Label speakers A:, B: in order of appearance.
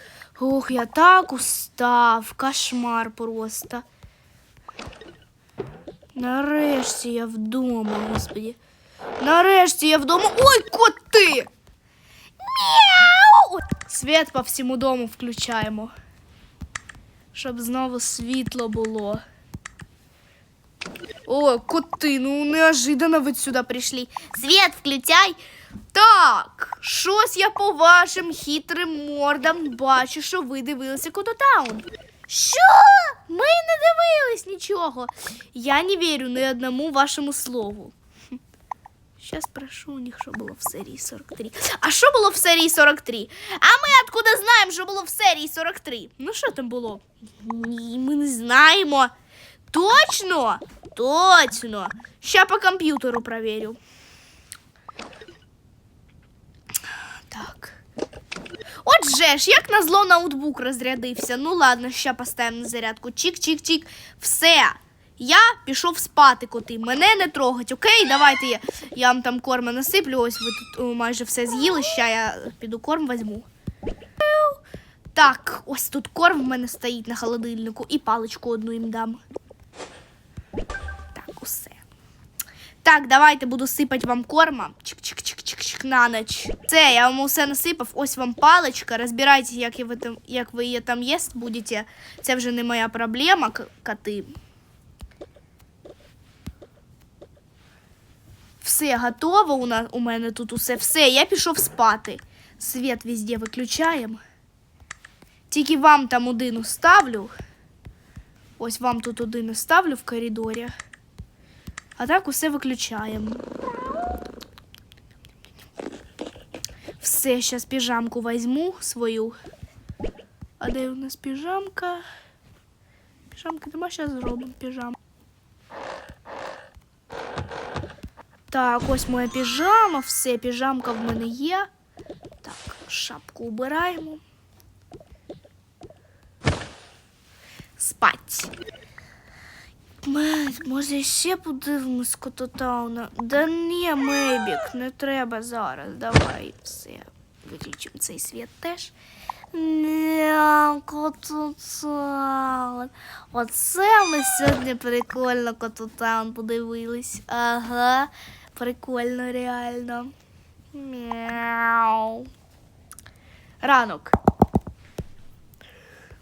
A: ох, я так устав, кошмар просто. Нарешті я вдома, господі. Нарешті я вдома. Ой, коти! Мяу! Світ по всьому дому включаємо. Щоб знову світло було. О, коти, ну неожиданно ви сюди прийшли. Світ включай. Так, щось я по вашим хитрим мордам бачу, що ви дивилися Кототаун. Що? Ми не дивились нічого. Я не вірю ні одному вашому слову. Сейчас спрошу у них, що було в серії 43. А що було в серії 43? А ми откуда знаємо, що було в серії 43? Ну що там було? Ні, ми не знаємо. Точно? Точно. Ща по комп'ютеру проверю. Так. Отже ж, як назло ноутбук розрядився. Ну ладно, ща поставимо на зарядку. Чик-чик-чик. Все. Я пішов спати, коти. Мене не трогать, окей? Давайте я, я вам там корма насиплю. Ось ви тут о, майже все з'їли. Ща я піду корм візьму. Так, ось тут корм в мене стоїть на холодильнику і паличку одну їм дам. Так, усе. Так, давайте буду сипати вам корма. Чик-чик-чик-чик-чик на ніч. Це, я вам усе насипав. Ось вам паличка. Розбирайтесь, як ви, як ви її там їсти будете. Це вже не моя проблема, коти. Все готово у, нас, у мене тут усе. Все, я пішов спати. Світ везде виключаємо. Тільки вам там один ставлю. Ось вам тут один ставлю в коридорі. А так усе виключаємо. Все, зараз піжамку візьму свою. А де у нас піжамка? Піжамки нема, зараз зробимо піжаму. Так, ось моя піжама, все, піжамка в мене є. Так, шапку убираємо. Спать. Мед, може ще подивимось Кототауна? Да ні, Мейбік, не треба зараз. Давай все. Виключимо цей світ теж. Ня, Кототаун. Оце ми сьогодні прикольно Кототаун подивились. Ага, прикольно, реально. Мяу. Ранок.